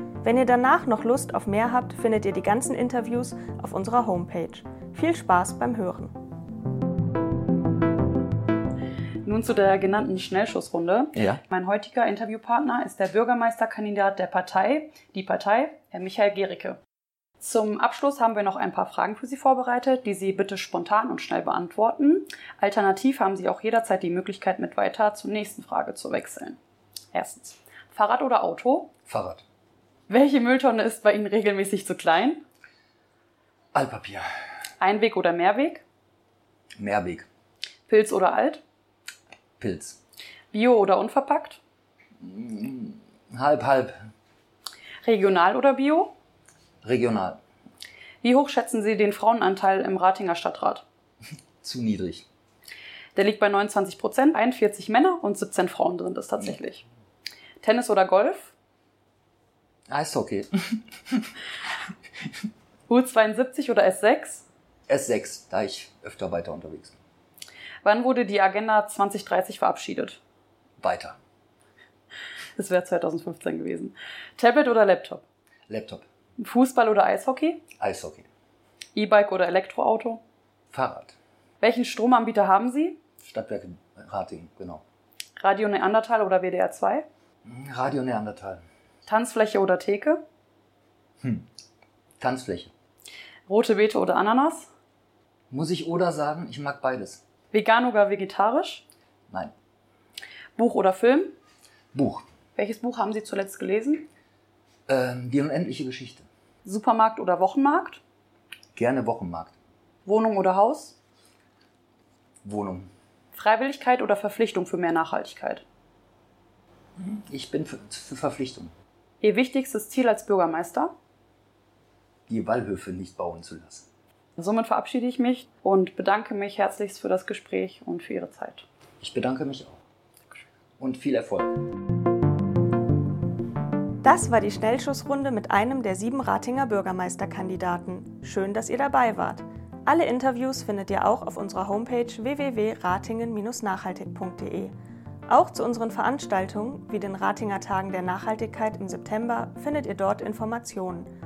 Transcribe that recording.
Wenn ihr danach noch Lust auf mehr habt, findet ihr die ganzen Interviews auf unserer Homepage. Viel Spaß beim Hören. Nun zu der genannten Schnellschussrunde. Ja. Mein heutiger Interviewpartner ist der Bürgermeisterkandidat der Partei, die Partei, Herr Michael Gericke. Zum Abschluss haben wir noch ein paar Fragen für Sie vorbereitet, die Sie bitte spontan und schnell beantworten. Alternativ haben Sie auch jederzeit die Möglichkeit, mit weiter zur nächsten Frage zu wechseln. Erstens, Fahrrad oder Auto? Fahrrad. Welche Mülltonne ist bei Ihnen regelmäßig zu klein? Altpapier. Einweg oder Mehrweg? Mehrweg. Pilz oder alt? Pilz. Bio oder unverpackt? Halb, halb. Regional oder Bio? Regional. Wie hoch schätzen Sie den Frauenanteil im Ratinger Stadtrat? Zu niedrig. Der liegt bei 29 Prozent, 41 Männer und 17 Frauen sind es tatsächlich. Tennis oder Golf? Eishockey. U72 oder S6? S6, da ich öfter weiter unterwegs bin. Wann wurde die Agenda 2030 verabschiedet? Weiter. Das wäre 2015 gewesen. Tablet oder Laptop? Laptop. Fußball oder Eishockey? Eishockey. E-Bike oder Elektroauto? Fahrrad. Welchen Stromanbieter haben Sie? Stadtwerke Rating, genau. Radio Neandertal oder WDR 2? Radio Neandertal. Tanzfläche oder Theke? Tanzfläche. Rote Beete oder Ananas? Muss ich oder sagen, ich mag beides. Vegan oder vegetarisch? Nein. Buch oder Film? Buch. Welches Buch haben Sie zuletzt gelesen? Ähm, die unendliche Geschichte. Supermarkt oder Wochenmarkt? Gerne Wochenmarkt. Wohnung oder Haus? Wohnung. Freiwilligkeit oder Verpflichtung für mehr Nachhaltigkeit? Ich bin für, für Verpflichtung, Ihr wichtigstes Ziel als Bürgermeister? die Wallhöfe nicht bauen zu lassen. Somit verabschiede ich mich und bedanke mich herzlichst für das Gespräch und für Ihre Zeit. Ich bedanke mich auch. Und viel Erfolg. Das war die Schnellschussrunde mit einem der sieben Ratinger Bürgermeisterkandidaten. Schön, dass ihr dabei wart. Alle Interviews findet ihr auch auf unserer Homepage www.ratingen-nachhaltig.de. Auch zu unseren Veranstaltungen, wie den Ratinger Tagen der Nachhaltigkeit im September, findet ihr dort Informationen.